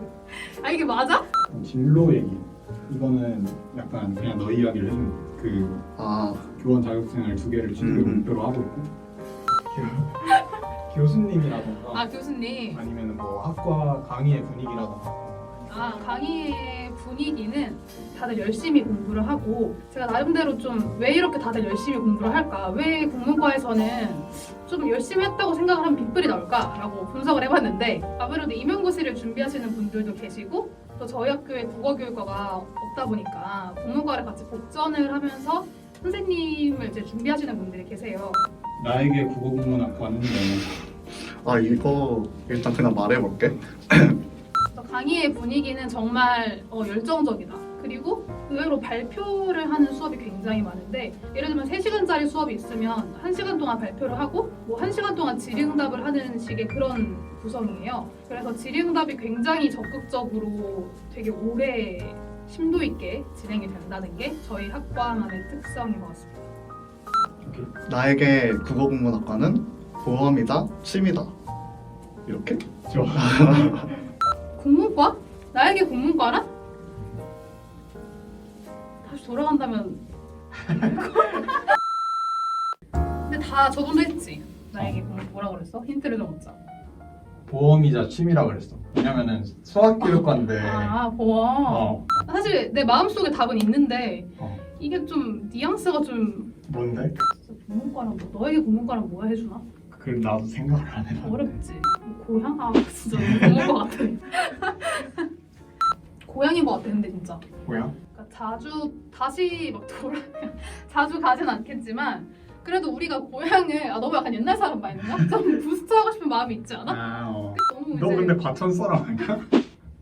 아 이게 맞아? 진로 얘기 이거는 약간 그냥 너 이야기를 해준 그 아 교원 자격증을 두 개를 진로 음, 음. 목표로 하고 있고 교, 교수님이라던가 아 교수님. 아니면 뭐 학과 강의의 분위기라던가 아, 강의의 분위기는 다들 열심히 공부를 하고 제가 나름대로 좀 왜 이렇게 다들 열심히 공부를 할까? 왜 국문과에서는 좀 열심히 했다고 생각을 하면 빗불이 나올까라고 분석을 해봤는데 아무래도 임용고시를 준비하시는 분들도 계시고 또 저희 학교에 국어교육과가 없다 보니까 국문과를 같이 복전을 하면서 선생님을 이제 준비하시는 분들이 계세요. 나에게 국어국문학과는 뭐냐? 아 이거 일단 그냥 말해볼게. 그래서 강의의 분위기는 정말 어, 열정적이다. 그리고 의외로 발표를 하는 수업이 굉장히 많은데 예를 들면 3시간짜리 수업이 있으면 1시간 동안 발표를 하고 뭐 1시간 동안 질의응답을 하는 식의 그런 구성이에요. 그래서 질의응답이 굉장히 적극적으로 되게 오래 심도 있게 진행이 된다는 게 저희 학과만의 특성인 것 같습니다. 나에게 국어국문학과는 보험이자 취미다. 이렇게? 국문과? 나에게 국문과란? 돌아간다면 근데 다 저번도 했지 나에게 국문 뭐라 그랬어? 힌트를 좀 얻자 보험이자 취미라 그랬어. 왜냐면은 수학교육과인데. 아 보험 어. 사실 내 마음속에 답은 있는데 어. 이게 좀 뉘앙스가 좀 뭔데? 진짜 국문과란 뭐 너에게 국문과란 뭐야 해주나? 그 나도 생각을 안 해봤는데. 어렵지 고향? 아 진짜 너무 국문 것 같아 고향인 것 같아 근데 진짜 뭐야? 자주 다시 막 돌아 자주 가진 않겠지만 그래도 우리가 고향을 아 너무 약간 옛날 사람 말인가? 좀 부스트하고 싶은 마음이 있지 않아? 아 어. 너무 너 이제 근데 과천 사람 아니야?